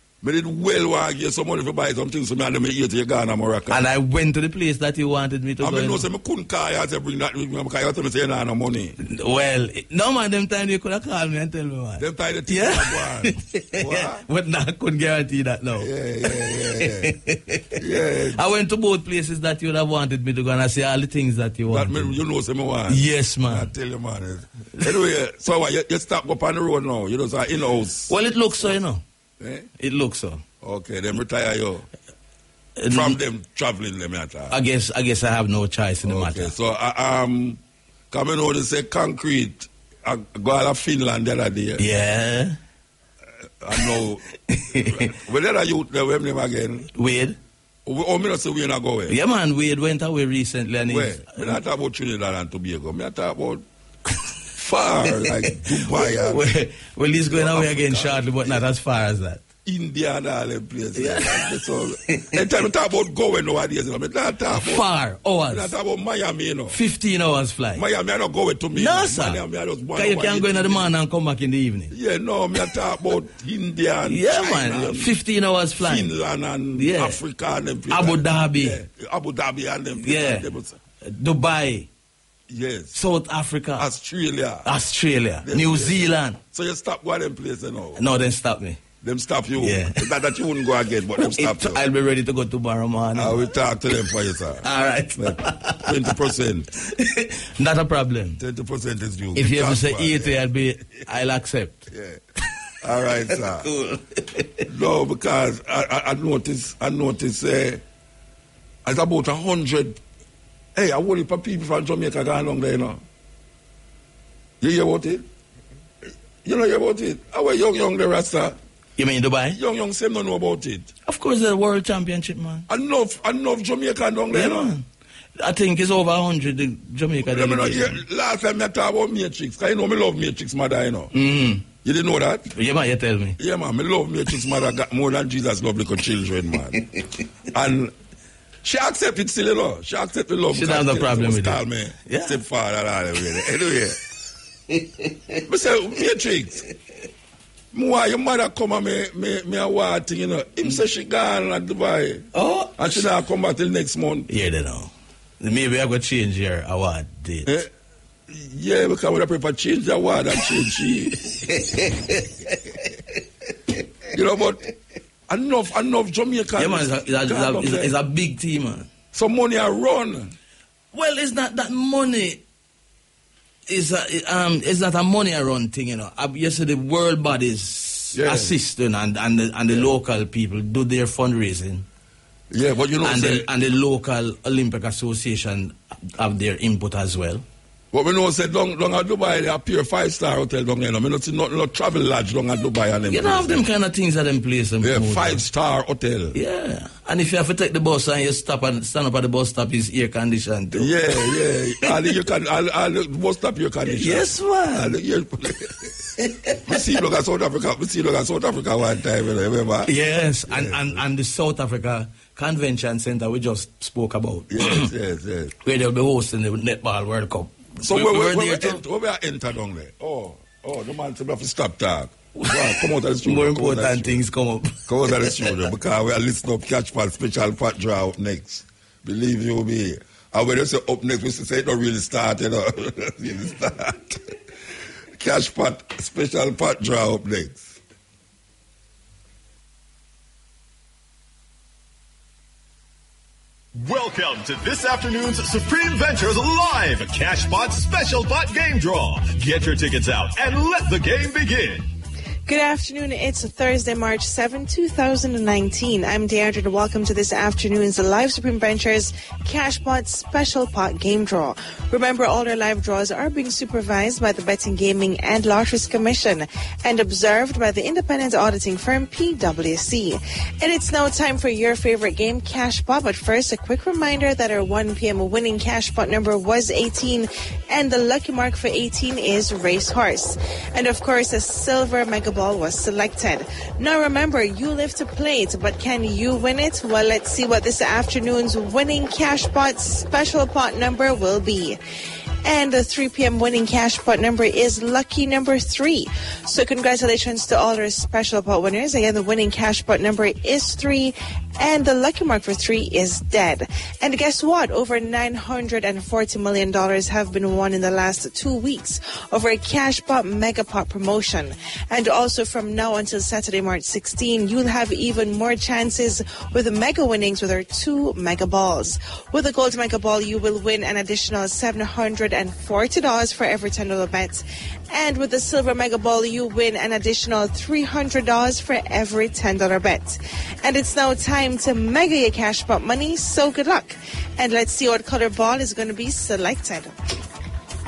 me did well want to give some money for buy some things for me and then me eat you to Morocco. And I went to the place that he wanted me to I go. mean, no, say me couldn't call you say bring that with me because you tell me say you don't have money. Well, no man, them time you could have called me and tell me man. Them tie the thing Yeah. yeah. What? but nah, I couldn't guarantee that now. Yeah, yeah, yeah, yeah. I went to both places that you would have wanted me to go and I say all the things that you That wanted. mean, you know, say me want. Yes, I man. tell you, man. Anyway, so what, you, you stop up on the road now. You know, so in-house. Well, it looks so, you know. Eh? It looks so. Okay, them retire you. Uh, From them traveling, them matter. I guess I guess I have no choice in the Okay, matter. so uh, um, coming out and say concrete. I go out of Finland the other day. Yeah. I know. Where I youth there? Where name again? Wade. Oh, me not say we not go away. Yeah, man. Wade went away recently and Where? Me not talk about Trinidad and Tobago. Me not talk about far like Dubai well, well, he's going away again shortly, but not as far as that. India and all them places. Like, so, anytime I talk about going nowadays, you know, not talk about Far hours. talk about Miami, you know. 15 hours flight. Miami, I not go to me. No, man. sir. Miami, I just Because you can go in the morning and come back in the evening. Yeah, no, me I talk about India and Yeah, China man. 15 hours flight. Finland and Yeah. Africa and them places. Abu Dhabi. Yeah, Abu Dhabi and them places. Yeah. Dubai, Yes. South Africa, Australia. Australia, Yes, New yes. Zealand. So you stop going them places now. No, then stop me. Them stop you. Yeah. It's not that you wouldn't go again, but them stop It- you. I'll be ready to go tomorrow morning. I will talk to them for you, sir. All right. Twenty percent. Not a problem. Twenty percent is due. If you ever say. 80, I'll be, I'll accept. Yeah. All right, sir. Cool. No, because I, I, I noticed, I noticed, uh, it's about a hundred. Hey, I worry for people from Jamaica going along there, you know. You hear about it? You know hear about it? Our young, young, the Rasta. You mean Dubai? Young, young, same don't know about it. Of course, the World Championship, man. Enough, enough Jamaican down there, Yeah, you know. man. I think it's over 100 the Jamaica Let me delegation. yeah, last time I talk about Matrix, because you know me love Matrix, mother, you know. Mm-hmm. You didn't know that? Yeah, man, you tell me. Yeah, man. Me love Matrix mother more than Jesus love little children, man. and she accepted still, you know. She accepted love. She don't have no problem she with it. me Yeah. stepfather and all that. Anyway. Me say, Matrix, me why your mother come and me, me, me a war thing, you know. Him say she gone at Dubai. Oh. And she not come back till next month. Yeah, they know. Maybe I go change your award date. Eh? Yeah, because I prefer to change the word and change she. you know, but enough, enough Jamaican. Yeah, man, it's a, it's a, it's a, it's a, it's big team, man. Some money I run. Well, it's not that money. Is a, um, it's not a money I run thing, you know. Uh, You see, the world bodies Yeah. assisting and and the, and the local people do their fundraising, Yeah, but you know, and the, and the local Olympic Association have their input as well. But we know say down, down at Dubai, they appear five star hotel down there. No, me not see nothing, no travel lodge down at Dubai and them. You don't have them kind of things at them place. them Yeah, five star hotel. Yeah, and if you have to take the bus and you stop and stand up at the bus stop, is air conditioned too. Yeah, yeah. all you can, all, all the bus stop you can. Yes, man. We see look at South Africa. We see look at South Africa one time. Remember? Yes, and, and, and the South Africa Convention Center we just spoke about, Yes, yes, yes. where they'll be hosting the Netball World Cup. So we, where, we where, where, where, ent- where we are enter down there? Oh, oh, the man said we have to stop talk. Wow, come out of the studio. More come out of the important things come up. Come out of the studio because we are listening up Cash Pot Special Pot Draw up next. Believe you me. And when they say up next, we say it don't really start, you know. really start. Cash Pot Special Pot Draw up next. Welcome to this afternoon's Supreme Ventures Live Cash Pot Special Pot Game Draw. Get your tickets out and let the game begin. Good afternoon. It's Thursday, March 7, 2019. I'm Deandra and welcome to this afternoon's live Supreme Ventures Cash Pot Special Pot Game Draw. Remember, all our live draws are being supervised by the Betting Gaming and Lotteries Commission and observed by the independent auditing firm PwC. And it's now time for your favorite game, Cash Pot. But first, a quick reminder that our 1 p.m. winning Cash Pot number was 18 and the lucky mark for 18 is Racehorse. And of course, a silver mega ball was selected. Now remember, you live to play it, but can you win it? Well, let's see what this afternoon's winning cash pot special pot number will be. And the 3 p.m. winning cash pot number is lucky number three. So congratulations to all our special pot winners. Again, the winning cash pot number is three and the lucky mark for three is dead. And guess what? Over $940 million have been won in the last two weeks over a cash pot mega pot promotion. And also from now until Saturday, March 16, you'll have even more chances with mega winnings with our two mega balls. With the gold mega ball, you will win an additional $740 for every $10 bet. And with the silver mega ball, you win an additional $300 for every $10 bet. And it's now time to mega your cash pot money, so good luck. And let's see what color ball is going to be selected.